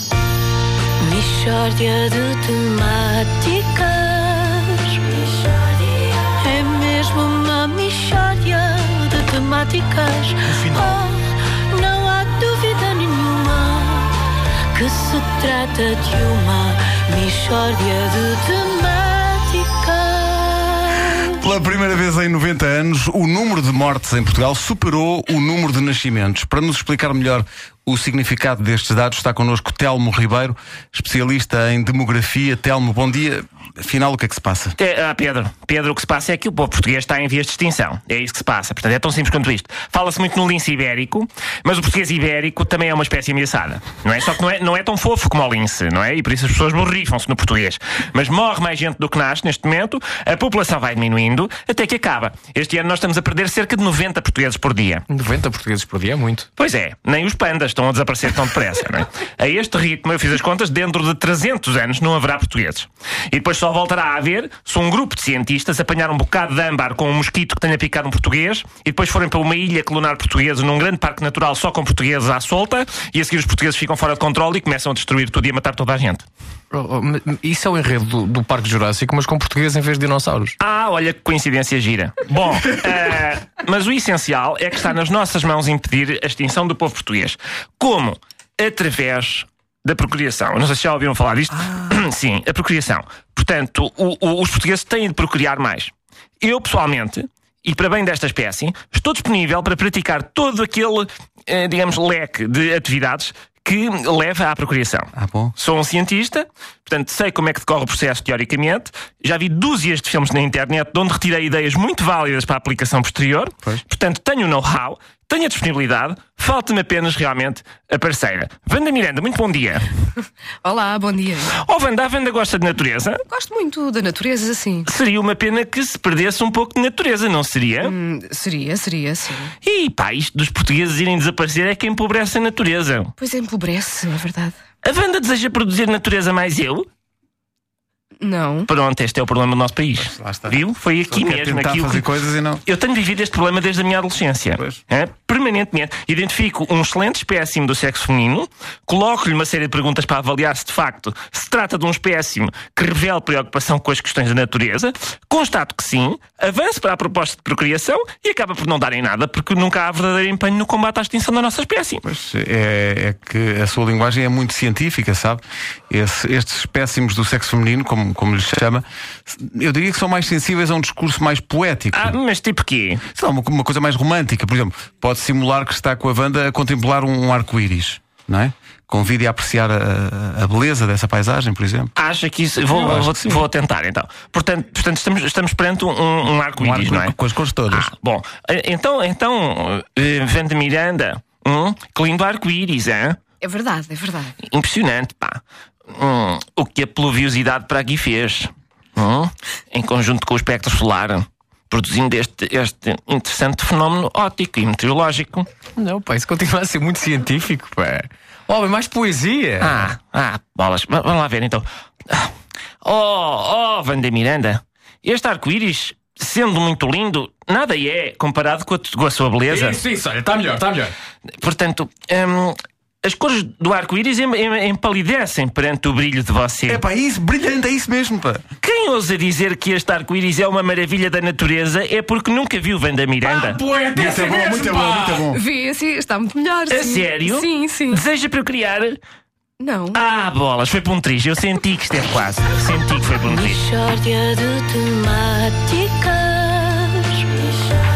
Mishória de temáticas É mesmo uma mishória de temáticas Oh, não há dúvida nenhuma Que se trata de uma mishória de temáticas Pela primeira vez em 90 anos, o número de mortes em Portugal superou o número de nascimentos. Para nos explicar melhor o significado destes dados, está connosco Telmo Ribeiro, especialista em demografia. Telmo, bom dia. Afinal, o que é que se passa? É, ah, Pedro, Pedro, o que se passa é que o povo português está em vias de extinção. É isso que se passa. Portanto, é tão simples quanto isto. Fala-se muito no lince ibérico, mas o português ibérico também é uma espécie ameaçada. Não é? Só que não é, não é tão fofo como o lince, não é? E por isso as pessoas borrifam-se no português. Mas morre mais gente do que nasce neste momento, a população vai diminuindo até que acaba. Este ano nós estamos a perder cerca de 90 portugueses por dia. 90 portugueses por dia é muito. Pois é, nem os pandas estão a desaparecer tão depressa, não é? A este ritmo, eu fiz as contas, dentro de 300 anos não haverá portugueses. E depois só voltará a haver se um grupo de cientistas apanhar um bocado de âmbar com um mosquito que tenha picado um português e depois forem para uma ilha clonar portugueses num grande parque natural só com portugueses à solta e a seguir os portugueses ficam fora de controle e começam a destruir tudo e a matar toda a gente. Oh, oh, mas Isso é o enredo do, do Parque Jurássico, mas com português em vez de dinossauros. Ah, olha que coincidência gira. Bom, eh, mas o essencial é que está nas nossas mãos impedir a extinção do povo português. Como? Através da procriação. Eu Não sei se já ouviram falar disto. Sim, a procriação. Portanto, o- o- os portugueses têm de procriar mais. Eu, pessoalmente, e para bem desta espécie, estou disponível para praticar todo aquele, eh, digamos, leque de atividades que leva à procriação. Ah, bom. Sou um cientista, portanto sei como é que decorre o processo teoricamente. Já vi dúzias de filmes na internet de onde retirei ideias muito válidas para a aplicação posterior. Pois. Portanto, tenho o know-how, tenho a disponibilidade, falta-me apenas realmente a parceira. Vanda Miranda, muito bom dia. Olá, bom dia. Oh, Vanda, a Vanda gosta de natureza. Gosto muito da natureza, sim. Seria uma pena que se perdesse um pouco de natureza, não seria? Hum, Seria, seria, sim. E pá, isto dos portugueses irem desaparecer é que empobrece a natureza. Pois empobrece, é verdade. A Vanda deseja produzir natureza mais eu? Não. Pronto, este é o problema do nosso país. lá está. Viu? Foi aqui Quer mesmo, tentar aqui o fazer que coisas e não. Eu tenho vivido este problema desde a minha adolescência. Pois. Hã? Permanentemente. Identifico um excelente espécime do sexo feminino, coloco-lhe uma série de perguntas para avaliar se de facto se trata de um espécime que revela preocupação com as questões da natureza, constato que sim, avanço para a proposta de procriação e acaba por não dar em nada porque nunca há verdadeiro empenho no combate à extinção da nossa espécie. Pois é, é que a sua linguagem é muito científica, sabe? Esse- estes espécimes do sexo feminino, como, como lhes chama, eu diria que são mais sensíveis a um discurso mais poético. Ah, mas tipo quê? sei lá, uma, uma coisa mais romântica, por exemplo, pode simular que está com a Wanda a contemplar um, um arco-íris, não é? Convide a apreciar a, a- a beleza dessa paisagem, por exemplo. Acha que isso. Vou, vou, vou tentar então. Portanto, portanto estamos, estamos perante um, um arco-íris, não é? Com as cores todas. Ah, bom, Eh, então, então eh, Vanda Miranda, hum, que lindo arco-íris, hein? É verdade, é verdade. impressionante, pá. Hum, o que a pluviosidade para aqui fez, hum, em conjunto com o espectro solar, produzindo este, este interessante fenómeno óptico e meteorológico. Não, pá, isso continua a ser muito científico, pá. Homem, mais poesia! Ah, ah, bolas. V- vamos lá ver então. Ah. Oh, oh, Vanda Miranda, este arco-íris, sendo muito lindo, nada é comparado com a, t- com a sua beleza. Isso, isso, olha, está melhor, tá. está melhor. Portanto, hum, as cores do arco-íris em- em- empalidecem perante o brilho de você. É pá, é isso, brilhante, é isso mesmo, pá. Quem ousa dizer que este arco-íris é uma maravilha da natureza é porque nunca viu Vanda Miranda. Poeta, Muito bom, muito bom, muito bom. Vê, assim, está muito melhor. A sim. sério? Sim, sim. Deseja procriar? Não. Ah, bolas, foi para um triz. Eu senti que esteve quase. Senti que foi para um triz. Mishória de temáticas